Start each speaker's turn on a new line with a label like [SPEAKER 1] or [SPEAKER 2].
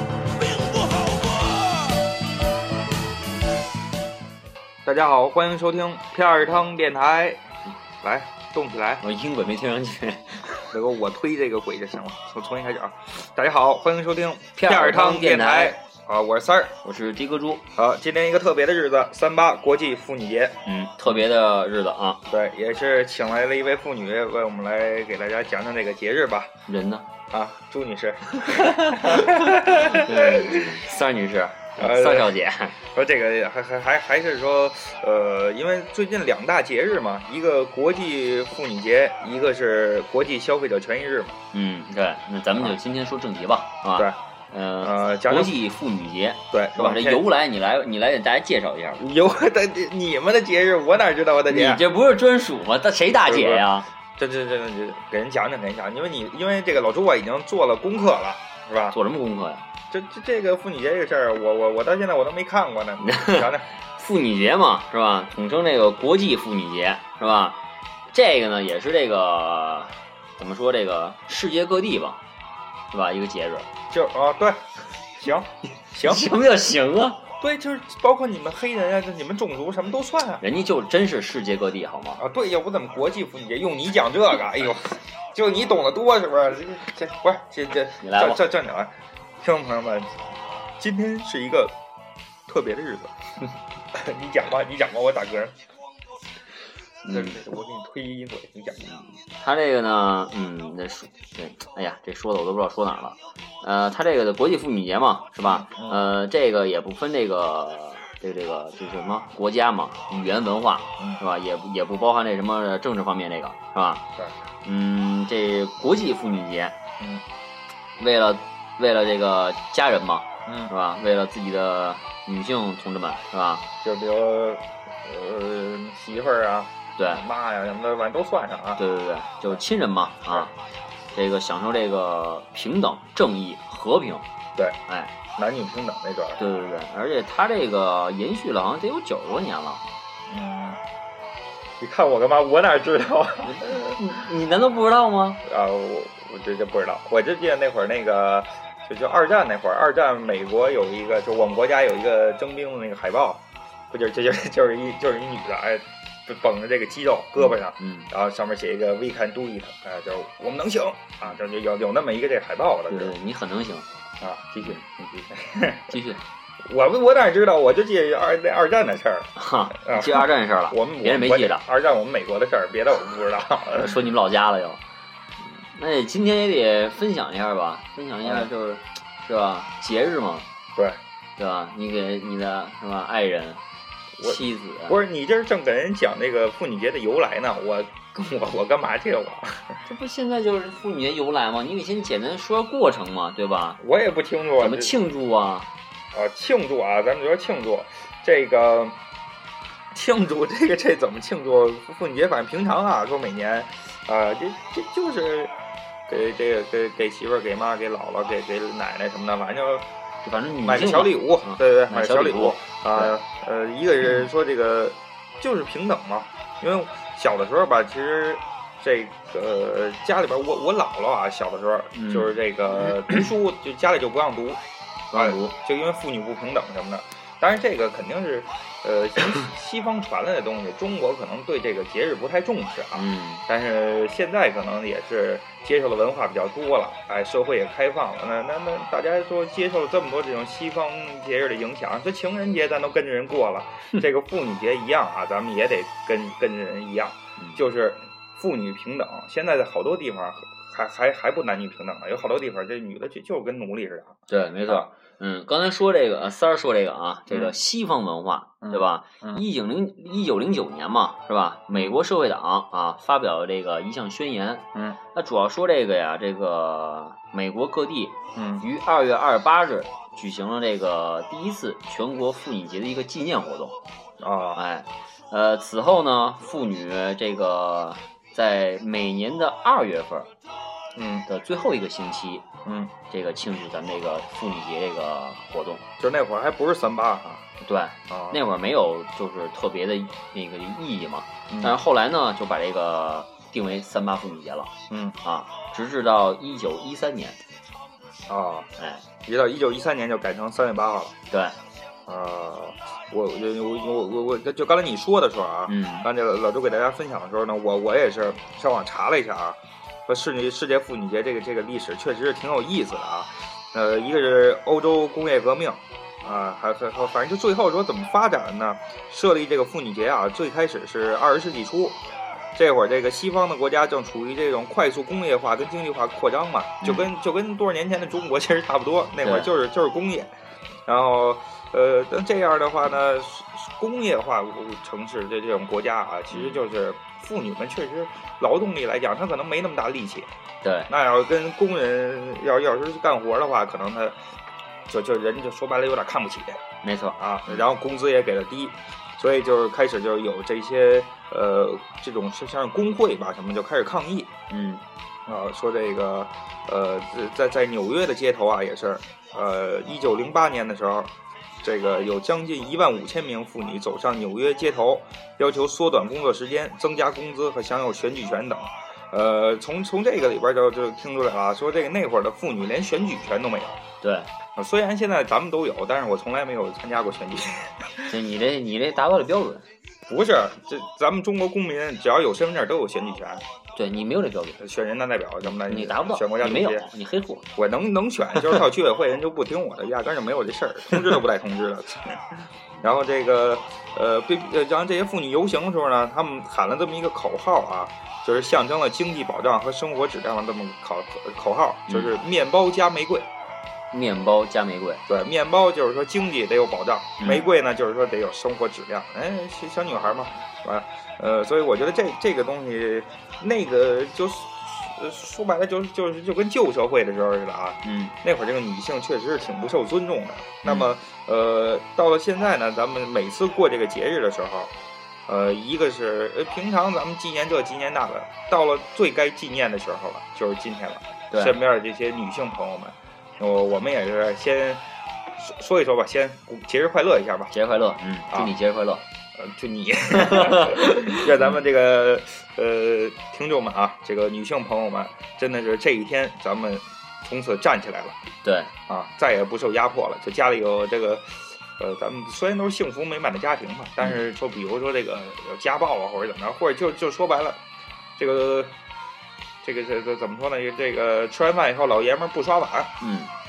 [SPEAKER 1] 并不好过。
[SPEAKER 2] 大家好，欢迎收听片儿汤电台，来动起来！
[SPEAKER 3] 我音轨没听上去。
[SPEAKER 2] 这个我推这个鬼就行了，我重新开始啊！大家好，欢迎收听
[SPEAKER 3] 片儿汤
[SPEAKER 2] 电
[SPEAKER 3] 电台
[SPEAKER 2] 啊，我是三儿。
[SPEAKER 3] 我是的哥猪，
[SPEAKER 2] 好，今天一个特别的日子，三八国际妇女节，
[SPEAKER 3] 嗯，特别的日子啊，
[SPEAKER 2] 对，也是请来了一位妇女为我们来给大家讲讲这个节日吧。
[SPEAKER 3] 人 呢？
[SPEAKER 2] 啊，朱女士
[SPEAKER 3] 嗯三儿女士，
[SPEAKER 2] 呃
[SPEAKER 3] 三儿小姐，
[SPEAKER 2] 说这个还还还还是说，呃，因为最近两大节日嘛，一个国际妇女节，一个是国际消费者权益日嘛，
[SPEAKER 3] 嗯，对，那咱们就今天说正题吧，啊，
[SPEAKER 2] 对，
[SPEAKER 3] 嗯，
[SPEAKER 2] 呃，讲
[SPEAKER 3] 国
[SPEAKER 2] 讲
[SPEAKER 3] 际妇女节
[SPEAKER 2] 对
[SPEAKER 3] 是吧？这
[SPEAKER 2] 这
[SPEAKER 3] 由来你来，你来给大家介绍一下吧。
[SPEAKER 2] 有的 你们的节日，我哪知道啊，大
[SPEAKER 3] 你
[SPEAKER 2] 姐？
[SPEAKER 3] 这不是专属吗？大谁大姐呀？
[SPEAKER 2] 这这这这这给人讲讲，给人讲，因为你因为这个老朱啊已经做了功课了，是吧？
[SPEAKER 3] 做什么功课呀？
[SPEAKER 2] 这这这个妇女节这个事儿，我我我到现在我都没看过呢，你 讲讲。
[SPEAKER 3] 妇女节嘛，是吧？统称这个国际妇女节，是吧？这个呢，也是这个怎么说？这个世界各地吧，是吧？一个节日，
[SPEAKER 2] 就啊，对，行行，
[SPEAKER 3] 什么叫行啊？
[SPEAKER 2] 对，就是包括你们黑人啊，就你们种族什么都算啊。
[SPEAKER 3] 人家就真是世界各地，好吗？
[SPEAKER 2] 啊，对，要不怎么国际妇女节用你讲这个？哎呦，就你懂得多是不是？这这不是这这
[SPEAKER 3] 你来吧
[SPEAKER 2] 这这这你来，听众朋友们，今天是一个特别的日子， 你讲吧，你讲吧，我打嗝。这
[SPEAKER 3] 嗯，
[SPEAKER 2] 这我给你推音轨，你讲吧。
[SPEAKER 3] 他这个呢，嗯，这说，对，哎呀，这说的我都不知道说哪儿了。呃，他这个的国际妇女节嘛，是吧？
[SPEAKER 2] 嗯
[SPEAKER 3] 呃，这个也不分这个这个这个这什么国家嘛，语言文化
[SPEAKER 2] 嗯
[SPEAKER 3] 是吧？也不也不包含这什么政治方面这个是吧？
[SPEAKER 2] 对，
[SPEAKER 3] 嗯，这国际妇女节，
[SPEAKER 2] 嗯，
[SPEAKER 3] 为了为了这个家人嘛，
[SPEAKER 2] 嗯
[SPEAKER 3] 是，吧？为了自己的女性同志们，是吧？
[SPEAKER 2] 就比如呃媳妇儿啊，
[SPEAKER 3] 对，
[SPEAKER 2] 妈呀什么的，反正都算上啊。
[SPEAKER 3] 对对对，就是亲人嘛啊，这个享受这个平等、正义、和平，
[SPEAKER 2] 对，
[SPEAKER 3] 哎，
[SPEAKER 2] 男女平等那段儿。
[SPEAKER 3] 对对对，而且他这个延续了好像得有九十多年了，
[SPEAKER 2] 嗯，你看我干嘛？我哪知道啊？
[SPEAKER 3] 你难道不知道吗？
[SPEAKER 2] 啊，我我这这不知道，我就记得那会儿那个，就就二战那会儿，二战美国有一个，就我们国家有一个征兵的那个海报，不就就就就是一就是一女的，哎，就绷着这个肌肉胳膊上，
[SPEAKER 3] 嗯，
[SPEAKER 2] 然后上面写一个 “We can do it”，啊，就是我们能行啊，就就有有那么一个这个海报我倒
[SPEAKER 3] 对
[SPEAKER 2] 是
[SPEAKER 3] 对，你很能行，
[SPEAKER 2] 啊，继续，
[SPEAKER 3] 你继续，继续，
[SPEAKER 2] 我我哪知道，我就记得二那二战的事儿，
[SPEAKER 3] 哈
[SPEAKER 2] 啊，
[SPEAKER 3] 记二战的事儿了，
[SPEAKER 2] 我们
[SPEAKER 3] 别人没记着，
[SPEAKER 2] 我二战我们美国的事儿，别的我们不知道。
[SPEAKER 3] 说你们老家了又，嗯那也今天也得分享一下吧，分享一下就是，是吧？节日嘛，
[SPEAKER 2] 嗯对，
[SPEAKER 3] 对吧？你给你的什么爱人、
[SPEAKER 2] 我
[SPEAKER 3] 妻子，啊
[SPEAKER 2] 不是你这是正给人讲这个妇女节的由来呢，我我我干嘛去我？
[SPEAKER 3] 这不现在就是妇女节由来吗？你得先简单说过程嘛，对吧？
[SPEAKER 2] 我也不清楚啊
[SPEAKER 3] 怎么庆祝啊？
[SPEAKER 2] 这啊庆祝啊，咱们就说庆祝这个庆祝这个这怎么庆祝妇女节？反正平常啊，说每年啊，这这就是给这个给给媳妇儿、给妈、给姥姥、给给奶奶什么的，反正就
[SPEAKER 3] 就反正女性嘛
[SPEAKER 2] 买个小礼物
[SPEAKER 3] 啊，
[SPEAKER 2] 对对，对
[SPEAKER 3] 买
[SPEAKER 2] 买个
[SPEAKER 3] 小
[SPEAKER 2] 小
[SPEAKER 3] 礼
[SPEAKER 2] 礼物啊，呃，一个是说这个就是平等嘛，因为小的时候吧，其实这个家里边我我姥姥啊，小的时候
[SPEAKER 3] 嗯
[SPEAKER 2] 就是这 个读书就家里就不让读，
[SPEAKER 3] 不让读
[SPEAKER 2] 哎就因为妇女不平等什么的。当然，这个肯定是，呃，从西方传来的东西，中国可能对这个节日不太重视啊。
[SPEAKER 3] 嗯，
[SPEAKER 2] 但是现在可能也是接受的文化比较多了，哎，社会也开放了，那那那大家说接受了这么多这种西方节日的影响，这情人节咱都跟着人过 了，这个妇女节一样啊，咱们也得跟跟着人一样，
[SPEAKER 3] 嗯
[SPEAKER 2] 就是妇女平等。现在在好多地方还还还不男女平等了，有好多地方这女的就就是跟奴隶似的啊，
[SPEAKER 3] 对，没错。嗯，刚才说这个呃三儿说这个啊，这个
[SPEAKER 2] 嗯
[SPEAKER 3] 西方文化，
[SPEAKER 2] 嗯
[SPEAKER 3] 对吧
[SPEAKER 2] 嗯？
[SPEAKER 3] 一九零一九零九年嘛，是吧？美国社会党啊发表这个一项宣言，
[SPEAKER 2] 嗯
[SPEAKER 3] 那主要说这个呀，这个美国各地
[SPEAKER 2] 嗯
[SPEAKER 3] 于二月二十八日举行了这个第一次全国妇女节的一个纪念活动。
[SPEAKER 2] 啊
[SPEAKER 3] 哎，呃，此后呢，妇女这个在每年的二月份
[SPEAKER 2] 嗯
[SPEAKER 3] 的最后一个星期，
[SPEAKER 2] 嗯，
[SPEAKER 3] 这个庆祝咱们这个妇女节这个活动。
[SPEAKER 2] 就那会儿还不是三八啊，
[SPEAKER 3] 对，
[SPEAKER 2] 啊，
[SPEAKER 3] 那会儿没有就是特别的那个意义嘛，
[SPEAKER 2] 嗯
[SPEAKER 3] 但是后来呢，就把这个定为三八妇女节了
[SPEAKER 2] 嗯
[SPEAKER 3] 啊，直至到一九一三年，
[SPEAKER 2] 啊，
[SPEAKER 3] 哎，
[SPEAKER 2] 一到一九一三年就改成三月八号了。
[SPEAKER 3] 对，
[SPEAKER 2] 啊，我我我我我我就刚才你说的时候啊，
[SPEAKER 3] 嗯
[SPEAKER 2] 刚才老老周给大家分享的时候呢，我我也是上网查了一下啊，说世界世界妇女节这个这个历史确实是挺有意思的啊。呃，一个是欧洲工业革命啊，还还还反正就最后说怎么发展呢？设立这个妇女节啊，最开始是二十世纪初。这会儿，这个西方的国家正处于这种快速工业化跟经济化扩张嘛，就跟就跟多少年前的中国其实差不多。那会儿
[SPEAKER 3] 嗯对
[SPEAKER 2] 就是就是工业，然后呃，那这样的话呢，是是工业化城市的这种国家啊，其实就是妇女们确实劳动力来讲，她可能没那么大力气。
[SPEAKER 3] 对，
[SPEAKER 2] 那要是跟工人要要是干活的话，可能她就就人就说白了有点看不起
[SPEAKER 3] 没错，
[SPEAKER 2] 啊， 然后工资也给的低。所以就是开始就有这些呃这种像像工会吧什么就开始抗议，
[SPEAKER 3] 嗯
[SPEAKER 2] 啊，说这个，呃，在在纽约的街头啊，也是，呃，一九零八年的时候，这个有将近一万五千名妇女走上纽约街头，要求缩短工作时间、增加工资和享有选举权等。呃，从从这个里边就就听出来了啊，说这个那会儿的妇女连选举权都没有。
[SPEAKER 3] 对，
[SPEAKER 2] 啊虽然现在咱们都有，但是我从来没有参加过选举。
[SPEAKER 3] 就你这你这达到了标准，
[SPEAKER 2] 不是，这咱们中国公民只要有身份证都有选举权，呃
[SPEAKER 3] 对你没有这标准，
[SPEAKER 2] 选人大代表什么的，
[SPEAKER 3] 你达不到
[SPEAKER 2] 选国家，
[SPEAKER 3] 你
[SPEAKER 2] 主
[SPEAKER 3] 没
[SPEAKER 2] 席
[SPEAKER 3] 有，你黑户，
[SPEAKER 2] 我能能选，就是到居委会人就不听我的，压根儿就没有这事儿，通知都不带通知的。 然后这个呃，被呃，然后这些妇女游行的时候呢，他们喊了这么一个口号啊，就是象征了经济保障和生活质量的这么个口口号，就是面包加玫瑰。
[SPEAKER 3] 面包加玫瑰，
[SPEAKER 2] 对，面包就是说经济得有保障，
[SPEAKER 3] 嗯
[SPEAKER 2] 玫瑰呢就是说得有生活质量。哎，小小女孩嘛，完了，呃，所以我觉得这这个东西，那个就是呃说白了就是就是就跟旧社会的时候似的啊，
[SPEAKER 3] 嗯
[SPEAKER 2] 那会儿这个女性确实是挺不受尊重的。那么，呃，到了现在呢，咱们每次过这个节日的时候，呃，一个是呃平常咱们纪念这纪念那个，到了最该纪念的时候了，就是今天了。
[SPEAKER 3] 对
[SPEAKER 2] 身边的这些女性朋友们，我我们也是先说说一说吧，先鼓节日快乐一下吧。
[SPEAKER 3] 节日快乐，嗯，祝你节日快乐，
[SPEAKER 2] 呃，就你，让咱们这个呃听众们啊，这个女性朋友们，真的是这一天，咱们从此站起来了。
[SPEAKER 3] 对，
[SPEAKER 2] 啊，再也不受压迫了。就家里有这个，呃，咱们虽然都是幸福美满的家庭嘛，但是说比如说这个有家暴啊，或者怎么着，或者就就说白了，这个这个这这怎么说呢？这个吃完饭以后，老爷们儿不刷碗，
[SPEAKER 3] 嗯